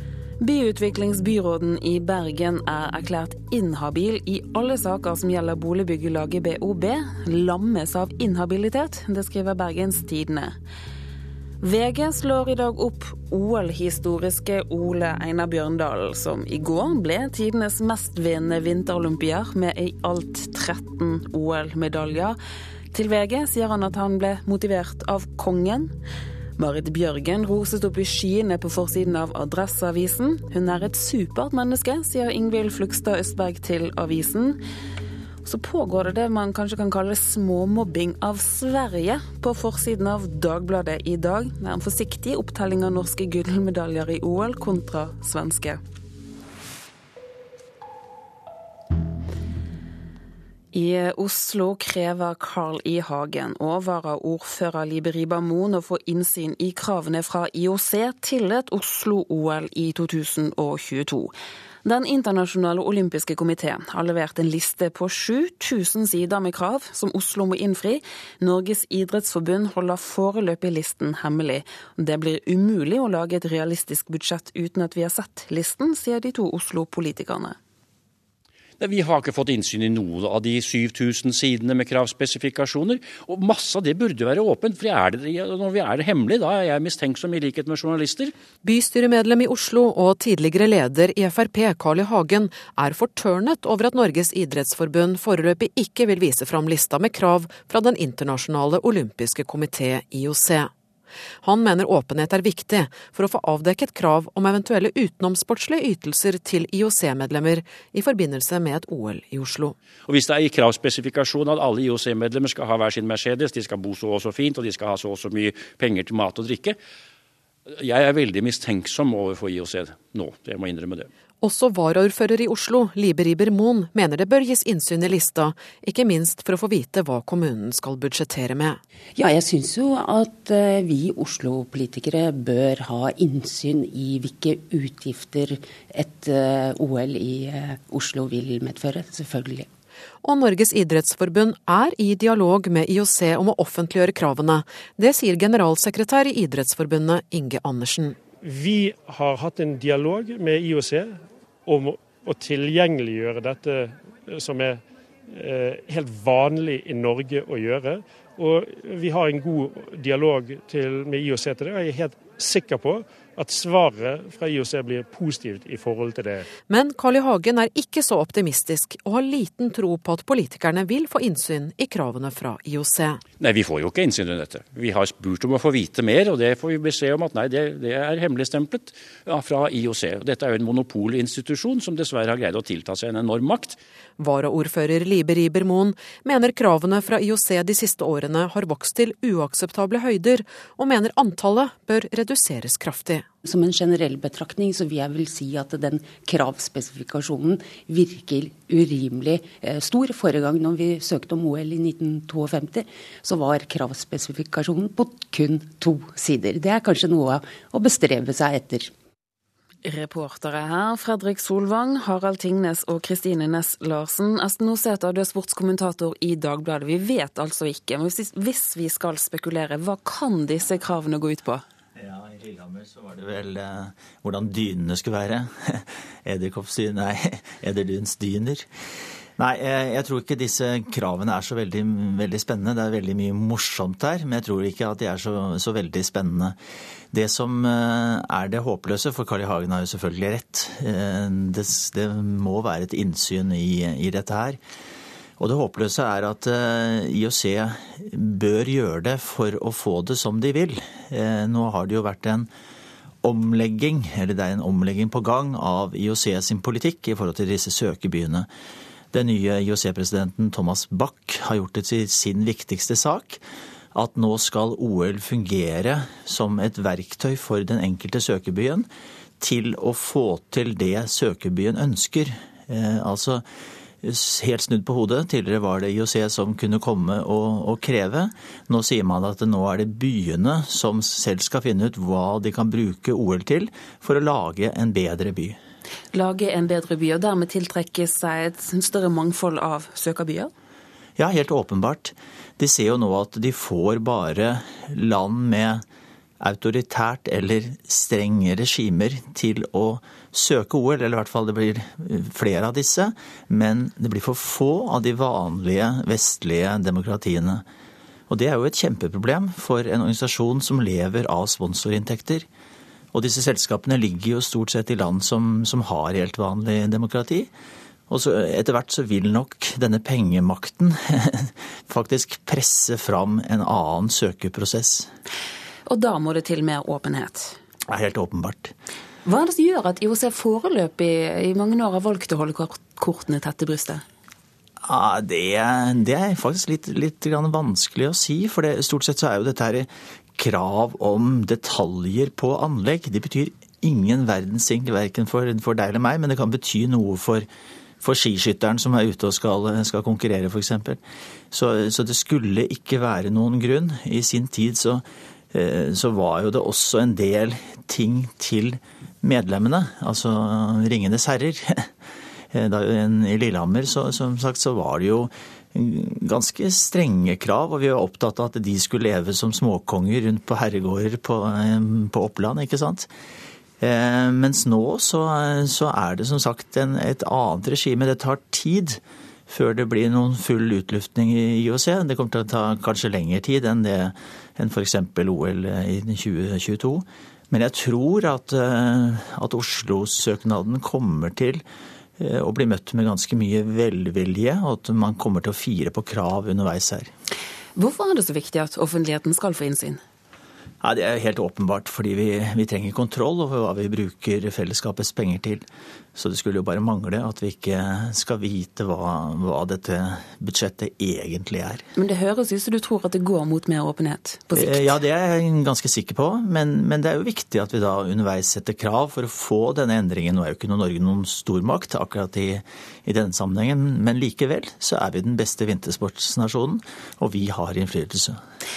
Byutviklingsbyråden i Bergen er erklært inhabil i alle saker som gjelder boligbyggelaget BOB. Lammes av inhabilitet, det skriver Bergens Tidende. VG slår i dag opp OL-historiske Ole Einar Bjørndalen, som i går ble tidenes mestvinnende vinterolympier med i alt 13 OL-medaljer. Til VG sier han at han ble motivert av kongen. Marit Bjørgen roset opp i skyene på forsiden av Adresseavisen. Hun er et supert menneske, sier Ingvild Flugstad Østberg til avisen så pågår det det man kanskje kan kalle småmobbing av Sverige på forsiden av Dagbladet i dag. Det er en forsiktig opptelling av norske gullmedaljer i OL kontra svenske. I Oslo krever Carl I. Hagen og varaordfører Liberiba Moen å få innsyn i kravene fra IOC til et Oslo-OL i 2022. Den internasjonale olympiske komité har levert en liste på 7000 sider med krav som Oslo må innfri. Norges idrettsforbund holder foreløpig listen hemmelig. Det blir umulig å lage et realistisk budsjett uten at vi har sett listen, sier de to Oslo-politikerne. Vi har ikke fått innsyn i noen av de 7000 sidene med kravspesifikasjoner. Og masse av det burde være åpent, for det, når vi er det hemmelig, da er jeg mistenksom i likhet med journalister. Bystyremedlem i Oslo og tidligere leder i Frp, Carl I. Hagen, er fortørnet over at Norges idrettsforbund foreløpig ikke vil vise fram lista med krav fra Den internasjonale olympiske komité, IOC. Han mener åpenhet er viktig for å få avdekket krav om eventuelle utenomsportslige ytelser til IOC-medlemmer i forbindelse med et OL i Oslo. Og Hvis det er i kravspesifikasjonen at alle IOC-medlemmer skal ha hver sin Mercedes, de skal bo så og så fint og de skal ha så og så mye penger til mat og drikke, jeg er veldig mistenksom overfor IOC nå, jeg må innrømme det. Også varaordfører i Oslo, Libe Riber Moen, mener det bør gis innsyn i lista, ikke minst for å få vite hva kommunen skal budsjettere med. Ja, jeg syns jo at eh, vi Oslo-politikere bør ha innsyn i hvilke utgifter et eh, OL i eh, Oslo vil medføre, selvfølgelig. Og Norges idrettsforbund er i dialog med IOC om å offentliggjøre kravene. Det sier generalsekretær i Idrettsforbundet Inge Andersen. Vi har hatt en dialog med IOC om å tilgjengeliggjøre dette eh, som er eh, helt vanlig i Norge å gjøre. Og vi har en god dialog til, med IOC til det, og jeg er helt sikker på at svaret fra IOC blir positivt i forhold til det. Men Carl I. Hagen er ikke så optimistisk, og har liten tro på at politikerne vil få innsyn i kravene fra IOC. Nei, vi får jo ikke innsyn i dette. Vi har spurt om å få vite mer, og det får vi beskjed om at nei, det, det er hemmeligstemplet ja, fra IOC. Dette er jo en monopolinstitusjon som dessverre har greid å tilta seg en enorm makt. Varaordfører Libe Riber-Moen mener kravene fra IOC de siste årene har vokst til uakseptable høyder, og mener antallet bør reduseres kraftig. Som en generell betraktning så vil jeg vel si at den kravspesifikasjonen virker urimelig eh, stor. Forrige gang når vi søkte om OL i 1952, så var kravspesifikasjonen på kun to sider. Det er kanskje noe å bestrebe seg etter. Reportere her Fredrik Solvang, Harald Tingnes og Kristine Næss Larsen. Esten Nosæter, du er sportskommentator i Dagbladet. Vi vet altså ikke, men hvis vi skal spekulere, hva kan disse kravene gå ut på? Ja, I Lillehammer så var det vel eh, hvordan dynene skulle være. Edderkoppsdyn, nei, edderduns dyner. Nei, jeg tror ikke disse kravene er så veldig, veldig, spennende. Det er veldig mye morsomt her, men jeg tror ikke at de er så, så veldig spennende. Det som eh, er det håpløse, for Carl I. Hagen har jo selvfølgelig rett, eh, det, det må være et innsyn i, i, dette her. Og det håpløse er at eh, IOC bør gjøre det for å få det som de vil. Nå har det jo vært en omlegging, eller det er en omlegging på gang av IOC sin politikk i forhold til disse søkebyene. Den nye IOC-presidenten Thomas Bach har gjort det til sin viktigste sak. At nå skal OL fungere som et verktøy for den enkelte søkebyen til å få til det søkebyen ønsker. Eh, altså helt snudd på hodet. Tidligere var det IOC som kunne komme og, og, kreve. Nå sier man at nå er det byene som selv skal finne ut hva de kan bruke OL til for å lage en bedre by. Lage en bedre by, og dermed tiltrekke seg et større mangfold av søkerbyer? Ja, helt åpenbart. De ser jo nå at de får bare land med autoritært eller strenge regimer til å søke OL, eller i hvert fall det blir flere av disse. Men det blir for få av de vanlige vestlige demokratiene. Og det er jo et kjempeproblem for en organisasjon som lever av sponsorinntekter. Og disse selskapene ligger jo stort sett i land som, som har helt vanlig demokrati. Og så etter hvert så vil nok denne pengemakten faktisk presse fram en annen søkeprosess. Og da må det til mer åpenhet? Ja, helt åpenbart. Hva er det som gjør at IOC foreløpig i mange år har valgt å holde kortene tett i brystet? Ja, det, det, er faktisk litt, litt vanskelig å si. For det, stort sett så er jo dette her krav om detaljer på anlegg. Det betyr ingen verdens ting verken for, for deg eller meg, men det kan bety noe for for skiskytteren som er ute og skal, skal konkurrere, f.eks. Så, så det skulle ikke være noen grunn. I sin tid så, eh, så var jo det også en del ting til medlemmene, altså Ringenes herrer. Da, I Lillehammer så, som sagt, så var det jo ganske strenge krav, og vi var opptatt av at de skulle leve som småkonger rundt på herregårder på, eh, på Oppland, ikke sant. Eh, mens nå så, så er det som sagt en, et annet regime. Det tar tid før det blir noen full utluftning i IOC. Det kommer til å ta kanskje lengre tid enn, det, enn f.eks. OL i 2022. Men jeg tror at, eh, at Oslo-søknaden kommer til eh, å bli møtt med ganske mye velvilje, og at man kommer til å fire på krav underveis her. Hvorfor er det så viktig at offentligheten skal få innsyn? Ja, Det er helt åpenbart fordi vi, vi trenger kontroll over hva vi bruker fellesskapets penger til. Så det skulle jo bare mangle at vi ikke skal vite hva, hva dette budsjettet egentlig er. Men det høres ut som du tror at det går mot mer åpenhet på sikt? Eh, ja, det er jeg ganske sikker på. Men, men det er jo viktig at vi da underveis setter krav for å få denne endringen. Nå er jo ikke Norge noen stormakt akkurat i, i denne sammenhengen, men likevel så er vi den beste vintersportsnasjonen, og vi har innflytelse.